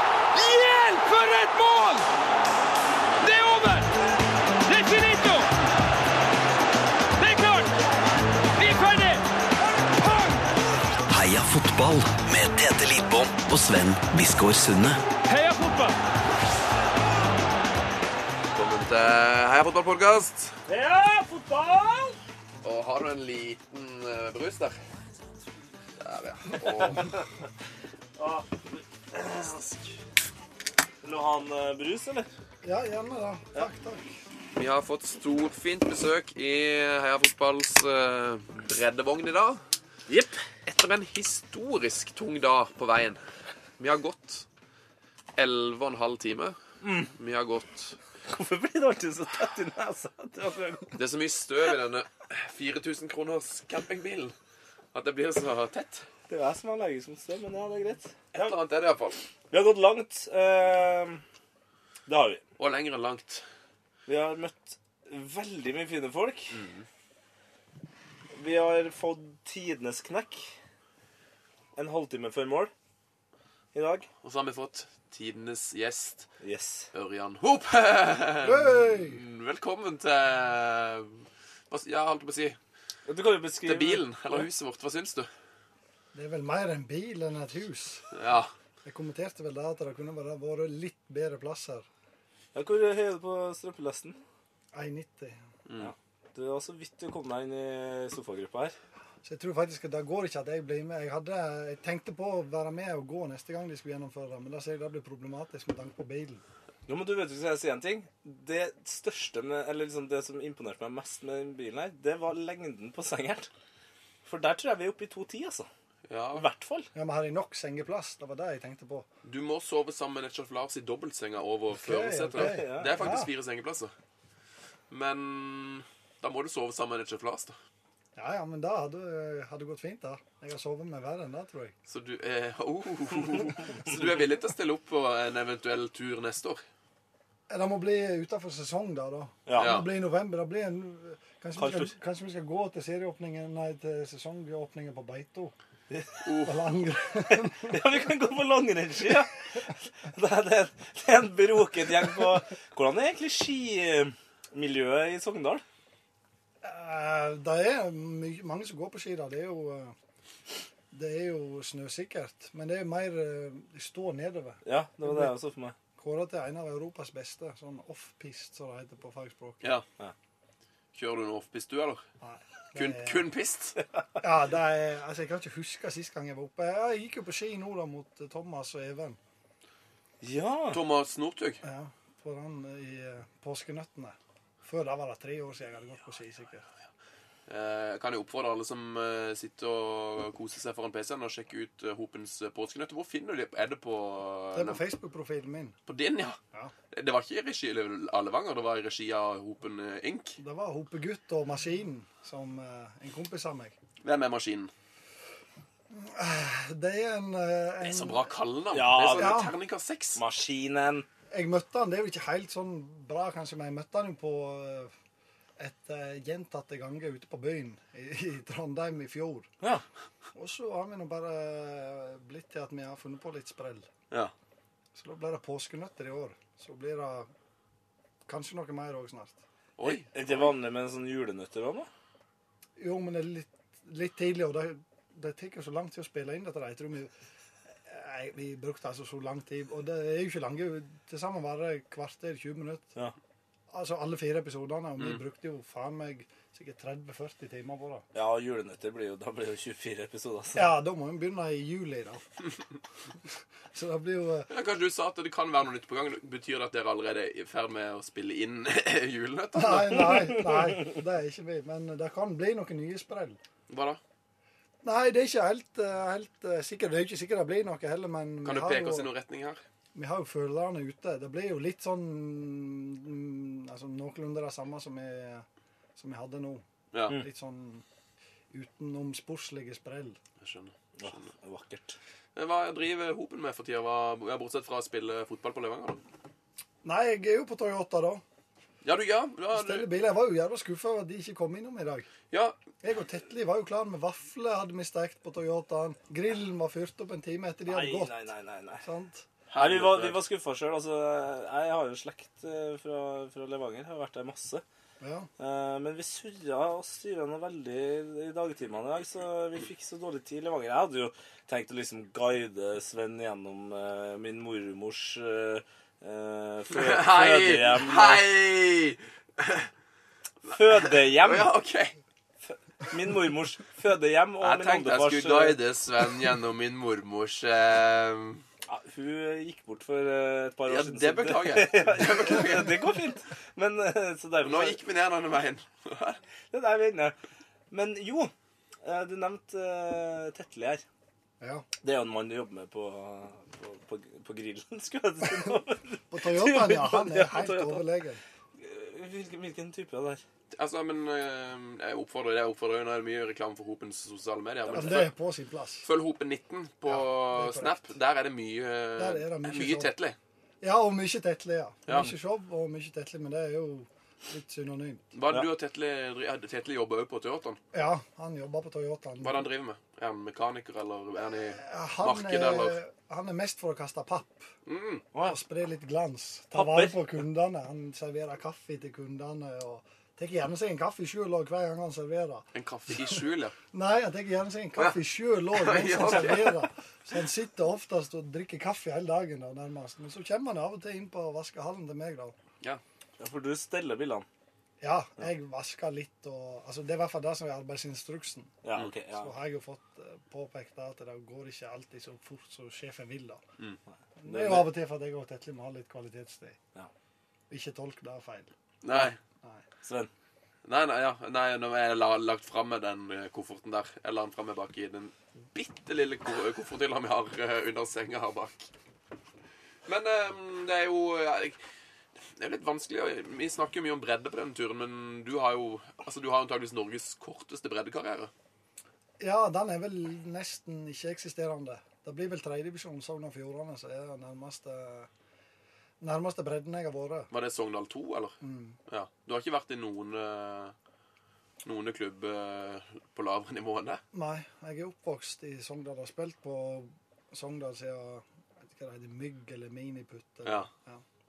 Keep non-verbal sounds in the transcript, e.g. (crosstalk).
Hjelp, for et mål! Det er over! Det er finito! Det er klart! Vi er ferdig! Pang! Heia fotball med Tete Lidbom og Sven Biskår Sunde. Heia fotball! Velkommen til Heia fotballpodkast. Heia fotball! Og har du en liten eh, brus der? Der, ja. Og Vil du ha en eh, brus, eller? Ja, gjerne det. Takk, takk. vi har fått storfint besøk i Heia fotballs eh, breddevogn i dag. Jepp. Etter en historisk tung dag på veien. Vi har gått 11,5 timer. Vi har gått Hvorfor blir det alltid så tett i nesa? Det var for- Det er så mye støv i denne 4000 kroners campingbilen at det blir så tett. Det er jo jeg som er allergisk mot støv, men ja, det er greit. Et eller annet er det iallfall. Vi har gått langt. eh, det har vi. Og lenger enn langt. Vi har møtt veldig mye fine folk. Vi har fått tidenes knekk en halvtime før mål i dag. Og så har vi fått tidenes gjest. Yes. Ørjan Hopen! Hei! Velkommen til hva s- Ja, holdt jeg på å si Du kan jo beskrive Til bilen, eller huset vårt. Hva syns du? Det er vel mer en bil enn et hus. Ja. Jeg kommenterte vel det at det kunne bare vært litt bedre plass her. Ja, hvor høy er du på strømpelesten? 1,90. Du har så vidt du kom deg inn i sofagruppa her. Så jeg tror faktisk at det går ikke at jeg blir med. Jeg, hadde, jeg tenkte på å være med og gå neste gang de skulle gjennomføre det, men da ser jeg det blir problematisk med tanke på bilen. Jo, men du vet jo, skal jeg si en ting? Det største, med, eller liksom det som imponerte meg mest med den bilen her, det var lengden på sengeren. For der tror jeg vi er oppe i 2,10, altså. I ja. hvert fall. (laughs) Ja, men har jeg nok sengeplass? Det var det jeg tenkte på. Du må sove sammen med Netchef Lars i dobbeltsenga over førersetet. ok, ja. Det er faktisk Ja. fire sengeplasser. Men da må du sove sammen med Netchef Lars, da. Ja, ja, men det hadde, hadde gått fint, da. Jeg har sovet med verre enn det, tror jeg. Så du er (laughs) oh. Så du er villig til å stille opp på en eventuell tur neste år? Eh, Det må bli utenfor sesong, da. da. Ja. Det blir i november. Det blir en, kanskje, vi skal, Kaldt. kanskje vi skal gå til serieåpningen, nei, til sesongåpningen på Beito? Oh. På langrenn? Ja, vi kan gå på langrennsski, ja. (laughs) Det er, det er- det er en broket gjeng på Hvordan er egentlig skimiljøet i Sogndal? Eh, Det er my mange som går på ski. da. Det er jo eh, det er jo snøsikkert, men det er mer eh, De står nedover. Ja, det var det jeg så for meg. Kåra til en av Europas beste. Sånn off-pist, som det heter på fagspråk. Ja. Ja. Kjører du noe offpist, du, eller? Nei, det Kun, er- kun pist? Ja, det er, altså, Jeg kan ikke huske sist gang jeg var oppe. Ja, Jeg gikk jo på ski nå da mot eh, Thomas og Even. Ja. Thomas Northug? Ja, For han i eh, påskenøttene. Før da var det tre år siden jeg hadde gått på ski. sikkert. Eh, kan jeg oppfordre alle som eh, sitter og koser seg foran PC-en, og sjekke ut eh, Hopens eh, påskenøtter. Hvor finner du dem? Er det på, eh, Det er på Facebook-profilen min. på din, ja? Ja. Det var ikke i regi av Levanger, det var i regi av Hopen eh, Inc. Det var Hopegutt og Maskinen, som eh, en kompis av meg. Hvem er maskinen? Det er en, eh, Det er en så bra kallenavn. Ja, det er sånn ja. terning av seks. Maskinen. Jeg møtte han, det er jo ikke helt sånn bra kanskje, men jeg møtte han jo på eh, et eh, gjentatte ganger ute på byen i, i Trondheim i fjor. Ja. Og så har vi nå bare blitt til at vi har funnet på litt sprell. Ja. Så da blir det påskenøtter i år. Så blir det kanskje noe mer òg snart. Oi. Er det vanlig med sånne julenøtter òg, nå? Jo, men det er litt, litt tidlig, og det, det tar jo så lang tid å spille inn dette. der. Jeg tror vi, jeg, vi brukte altså så lang tid, og det er jo ikke lange. Til sammen varer det kvarter, 20 minutter. Ja. Altså alle fire episodene, og vi Mm. brukte jo faen meg sikkert 30-40 timer på det. Ja, julenøtter blir jo Da blir det jo 24 episoder, altså. Ja, da må vi begynne i juli, da. (laughs) Så det blir jo eh, Ja, kanskje du sa at det kan være noe nytt på gang. Betyr det at dere allerede er i ferd med å spille inn (laughs) julenøtter? Nei, nei, nei. Det er ikke vi. Men det kan bli noen nye sprell. Hva da? Nei, det er ikke helt, eh, helt eh, sikkert. Det er jo ikke sikkert det blir noe heller, men Kan du har peke jo- oss i noen retning her? Vi har jo følgerne ute. Det blir jo litt sånn mm, altså Noenlunde det samme som vi, som vi hadde nå. Ja, Litt sånn utenomsportslige sprell. jeg skjønner. Åh, Vakkert. Men Hva driver Hopen med for tida, Hva- ja, bortsett fra å spille fotball på Levanger? da? Nei, jeg er jo på Toyota, da. Ja, du, ja, ja, Stelle du, biler. Jeg var jo jævla skuffa over at de ikke kom innom i dag. ja. Jeg og Tetli var jo klar med vafler hadde vi stekt på Toyotaen. Grillen var fyrt opp en time etter de Nei, hadde gått. nei, nei, nei, nei. Sant? Nei, vi var, vi var skuffa sjøl. Altså, jeg har jo slekt eh, fra, fra Levanger. Jeg har vært der masse. Ja. Eh, Men vi surra og styra noe veldig i dagtimene i dag, så vi fikk så dårlig tid i Levanger. Jeg hadde jo tenkt å liksom guide Sven gjennom eh, min mormors uh, (laughs) (laughs) Hei! fødehjem. Hei! Å Fødehjem! (laughs) ja, OK. Jeg Min mormors fødehjem og min tenkte jeg oldefars skulle guide eh, Sven gjennom min mormors eh, Ja, Hun gikk bort for eh, et par år Ja, siden. det så beklager (laughs) jeg. Det beklager (laughs) Ja, jeg. det går fint. Men eh, så derfor Nå gikk vi ned denne veien. (laughs) Det der vi er inne. Men jo, eh, du nevnte eh, Tetli her. (laughs) ja. Det er jo en mann du jobber med på, på, på, på grillen, (laughs) skulle jeg si. nå. På Toyotaen, ja. Han Ja, er på helt Toyotaen. overlegen. Hvilken, hvilken type er det her? Altså, men eh, Jeg oppfordrer jeg oppfordrer jo, nå er det mye reklame for Hopens sosiale medier. Altså, Men det følg, er på sin plass. følg Hopen19 på Ja, det er korrekt. Snap. Der er det mye eh, Der er det mye mye sånn. Tetli. Ja, og mye Tetli, ja. Ja. Mye show og mye Tetli, men det er jo litt synonymt. Hva er det Ja. du og Tetli dri- hadde Tetli jobba òg på Toyotaen? Ja, han jobber på Toyotaen. Hva er det han driver med? Er han mekaniker, eller er han i Han marked, er, eller? Mm. han er mest for å kaste papp. Å, Og spre litt glans. Ta vare Papper. på kundene. Han serverer kaffe til kundene. og Tar gjerne seg en kaffe sjøl òg hver gang han serverer. En kaffe i skjul, ja. Nei, han tar gjerne seg en kaffe sjøl òg (laughs) mens Ja, han ok. serverer. Så han sitter oftest og drikker kaffe hele dagen da, nærmest. Men så kommer han av og til inn på vaskehallen til meg, da. ja. Ja, for du steller bilene. Ja, jeg vasker litt og altså, Det er i hvert fall det som er arbeidsinstruksen. Ja, ok. Ja. Så har jeg jo fått eh, påpekt at det går ikke alltid så fort som sjefen vil, da. Det er jo av og til for at jeg og Tetle må ha litt kvalitetstid. Ja. Ikke tolk det feil. Nei. Sven. Nei, nei, ja. nei, nå er jeg la- lagt fram med den eh, kofferten der. Jeg la den framme bak i den bitte lille ko kofferthylla vi har eh, under senga her bak. Men eh, det er jo ja, jeg- Det er jo litt vanskelig. å- Vi snakker jo mye om bredde på denne turen, men du har jo altså, du har antakeligvis Norges korteste breddekarriere. Ja, den er vel nesten ikke-eksisterende. Det blir vel tredjedivisjon Sogn og Fjordane som er den nærmeste, nærmeste bredden jeg har vært. Var det Sogndal 2, eller? Ja. Du har ikke vært i noen eh, noen klubb eh, på lavere nivå enn det? Nei, jeg er oppvokst i Sogndal og har spilt på Sogndal siden jeg vet ikke hva det heter, Mygg eller Miniputt. Eller, Ja.